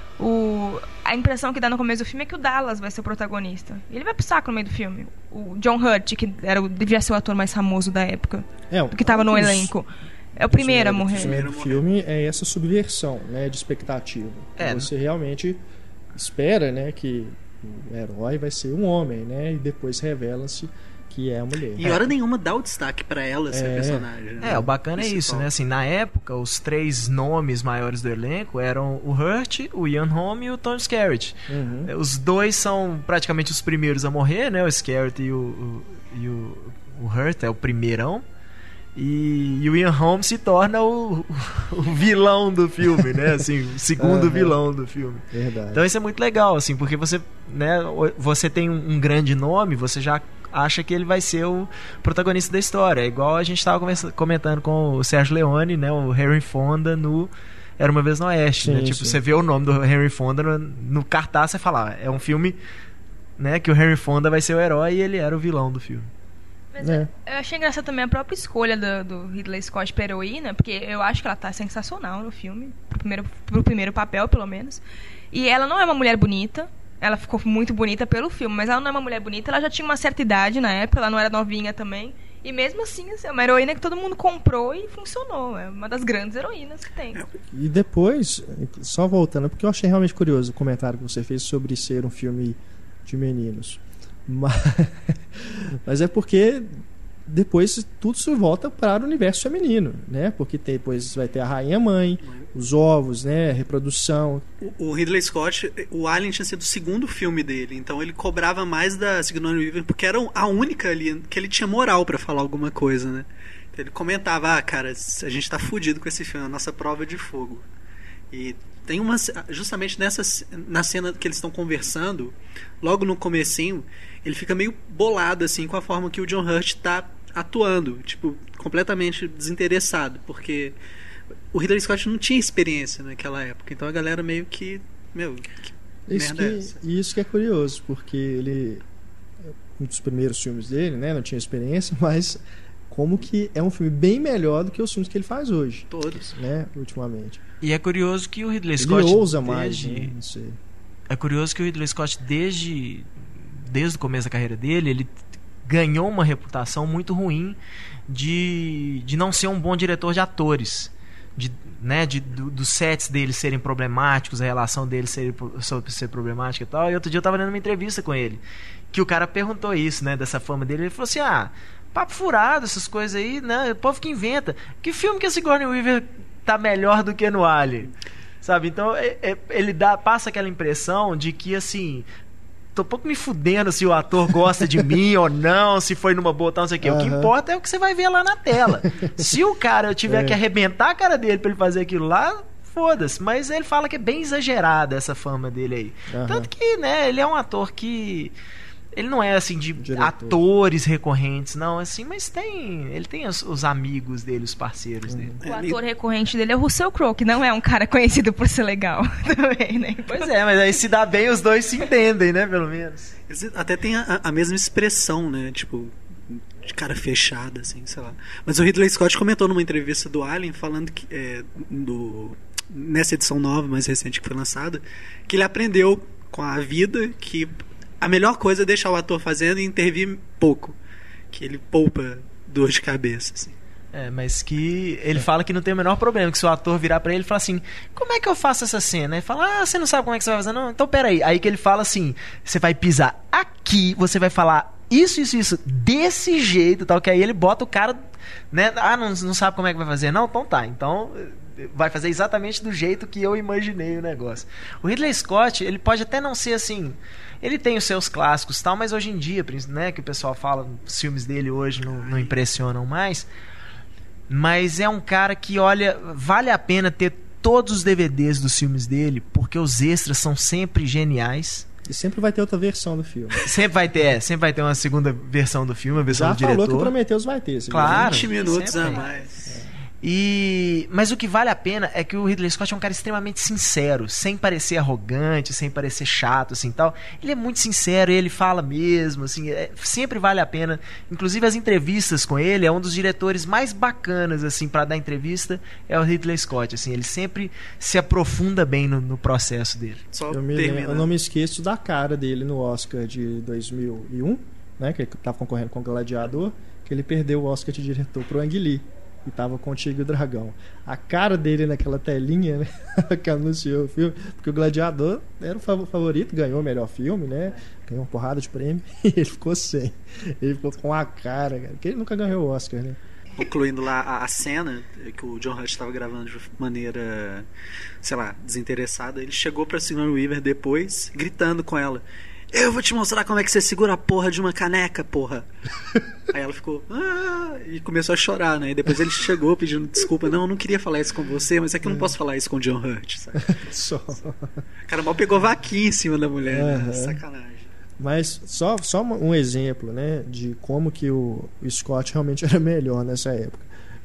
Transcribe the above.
o, a impressão que dá no começo do filme é que o Dallas vai ser o protagonista. E ele vai pro saco no meio do filme. O John Hurt, que era o, devia ser o ator mais famoso da época, É, que tava no os- elenco, é o primeiro a O morrer. primeiro filme é essa subversão, né, de expectativa. É, Você realmente espera, né, que o herói vai ser um homem, né, e depois revela-se que é a mulher. E hora nenhuma dá o destaque pra ela ser É. personagem. né? É, o bacana é isso, Principal. né? Assim, na época, os três nomes maiores do elenco eram o Hurt, o Ian Holm e o Tom Skerritt. Uhum. Os dois são praticamente os primeiros a morrer, né? O Skerritt e o, o- e o, o Hurt é o primeirão. E, e o Ian Holm se torna o, o vilão do filme, né? Assim, o segundo Aham. vilão do filme. Verdade. Então isso é muito legal, assim, porque você, né, você tem um, grande nome, você já acha que ele vai ser o protagonista da história. É igual a gente estava comentando com o Sérgio Leone, né, o Henry Fonda no Era uma vez no Oeste, Sim, né? Tipo, sim. você vê o nome do Henry Fonda no, no cartaz, você fala, ah, é um filme, né, que o Henry Fonda vai ser o herói e ele era o vilão do filme. Mas É. eu achei engraçado também a própria escolha do, do Ridley Scott pra heroína, porque eu acho que ela tá sensacional no filme, pro primeiro, pro primeiro papel, pelo menos. E ela não é uma mulher bonita, ela ficou muito bonita pelo filme, mas ela não é uma mulher bonita, ela já tinha uma certa idade na época, ela não era novinha também. E mesmo assim, assim, é uma heroína que todo mundo comprou e funcionou. É uma das grandes heroínas que tem. E depois, só voltando, porque eu achei realmente curioso o comentário que você fez sobre ser um filme de meninos. Mas, mas é porque depois tudo se volta para o universo feminino, né? Porque tem- depois vai ter a rainha mãe, os ovos, né? Reprodução. O, o Ridley Scott, o Alien tinha sido o segundo filme dele, então ele cobrava mais da Sigourney Weaver porque era a única ali que ele tinha moral pra falar alguma coisa, né? Ele comentava, ah, cara, a gente tá fudido com esse filme, é a nossa prova de fogo. E tem uma justamente nessa na cena que eles estão conversando, logo no comecinho, ele fica meio bolado assim com a forma que o John Hurt tá atuando, tipo, completamente desinteressado, porque o Ridley Scott não tinha experiência naquela época, então a galera meio que, meu, que Isso merda é que, essa? isso que é curioso, porque ele um dos primeiros filmes dele, né? Não tinha experiência, mas como que é um filme bem melhor do que os filmes que ele faz hoje, Todos. né? Ultimamente. E é curioso que o Ridley Ele Scott ousa mais, desde- né? Não sei. É curioso que o Ridley Scott, desde, desde o começo da carreira dele, ele ganhou uma reputação muito ruim de, de não ser um bom diretor de atores. De, né, de, do- dos sets dele serem problemáticos, a relação dele ser, ser problemática e tal. E outro dia eu tava lendo uma entrevista com ele, que o cara perguntou isso, né, dessa fama dele. Ele falou assim: ah, papo furado, essas coisas aí, né? O povo que inventa. Que filme que a Sigourney Weaver tá melhor do que no Alien? Sabe? Então é- é- ele dá, passa aquela impressão de que assim. Tô pouco me fudendo se o ator gosta de mim ou não, se foi numa boa tal, não sei o quê. O que importa é o que você vai ver lá na tela. se o cara tiver É. que arrebentar a cara dele pra ele fazer aquilo lá, foda-se. Mas ele fala que é bem exagerada essa fama dele aí. Aham. Tanto que, né, ele é um ator que. Ele não é assim de Diretor. atores recorrentes, não, assim, mas tem. Ele tem os, os amigos dele, os parceiros dele. O ator recorrente dele é o Russell Crowe, que não é um cara conhecido por ser legal também, né? Pois é, mas aí se dá bem, os dois se entendem, né, pelo menos. Eles até tem a, a mesma expressão, né? Tipo, de cara fechada, assim, sei lá. Mas o Ridley Scott comentou numa entrevista do Alien, falando que. é, do, nessa edição nova, mais recente que foi lançada, que ele aprendeu com a vida que a melhor coisa é deixar o ator fazendo e intervir pouco. Que ele poupa dor de cabeça, assim. É, mas que ele fala que não tem o menor problema, que se o ator virar pra ele e falar assim, como é que eu faço essa cena? Ele fala, ah, você não sabe como é que você vai fazer? Não, então peraí. Aí que ele fala assim, você vai pisar aqui, você vai falar isso, isso, isso, desse jeito, tal, que aí ele bota o cara, né, ah, não, não sabe como é que vai fazer? Não, então tá, então vai fazer exatamente do jeito que eu imaginei o negócio. O Ridley Scott, ele pode até não ser assim, ele tem os seus clássicos e tal, mas hoje em dia, né, que o pessoal fala, os filmes dele hoje não, não impressionam mais, mas é um cara que, olha, vale a pena ter todos os DVDs dos filmes dele, porque os extras são sempre geniais. E sempre vai ter outra versão do filme. Sempre vai ter, é, sempre vai ter uma segunda versão do filme, a versão Já do falou diretor. que Prometheus vai ter. Claro. 20 minutos a mais. E mas o que vale a pena é que o Ridley Scott é um cara extremamente sincero, sem parecer arrogante, sem parecer chato assim, tal. Ele é muito sincero, ele fala mesmo, assim, é- sempre vale a pena. Inclusive as entrevistas com ele é um dos diretores mais bacanas assim para dar entrevista é o Ridley Scott, assim, ele sempre se aprofunda bem no, no processo dele. Só Eu, me eu não me esqueço da cara dele no Oscar de 2001, né? Que ele tava concorrendo com o Gladiador, que ele perdeu o Oscar de diretor pro Ang Lee. E tava com o Dragão. A cara dele naquela telinha, né? que anunciou o filme. Porque o Gladiador era o fav- favorito, ganhou o melhor filme, né? Ganhou uma porrada de prêmio. E ele ficou sem. Ele ficou com a cara, cara. Porque ele nunca ganhou o Oscar, né? concluindo lá a, a cena que o John Hurt estava gravando de maneira, sei lá, desinteressada, ele chegou pra Sigourney Weaver depois, gritando com ela: Eu vou te mostrar como é que você segura a porra de uma caneca, porra. Aí ela ficou, ah, e começou a chorar, né? E depois ele chegou pedindo desculpa: Não, eu não queria falar isso com você, mas é que eu não posso falar isso com o John Hurt, sabe? Só. O cara mal pegou vaquinha em cima da mulher, né? Aham. Sacanagem. Mas só, só um exemplo né, de como que o, o Scott realmente era melhor nessa época.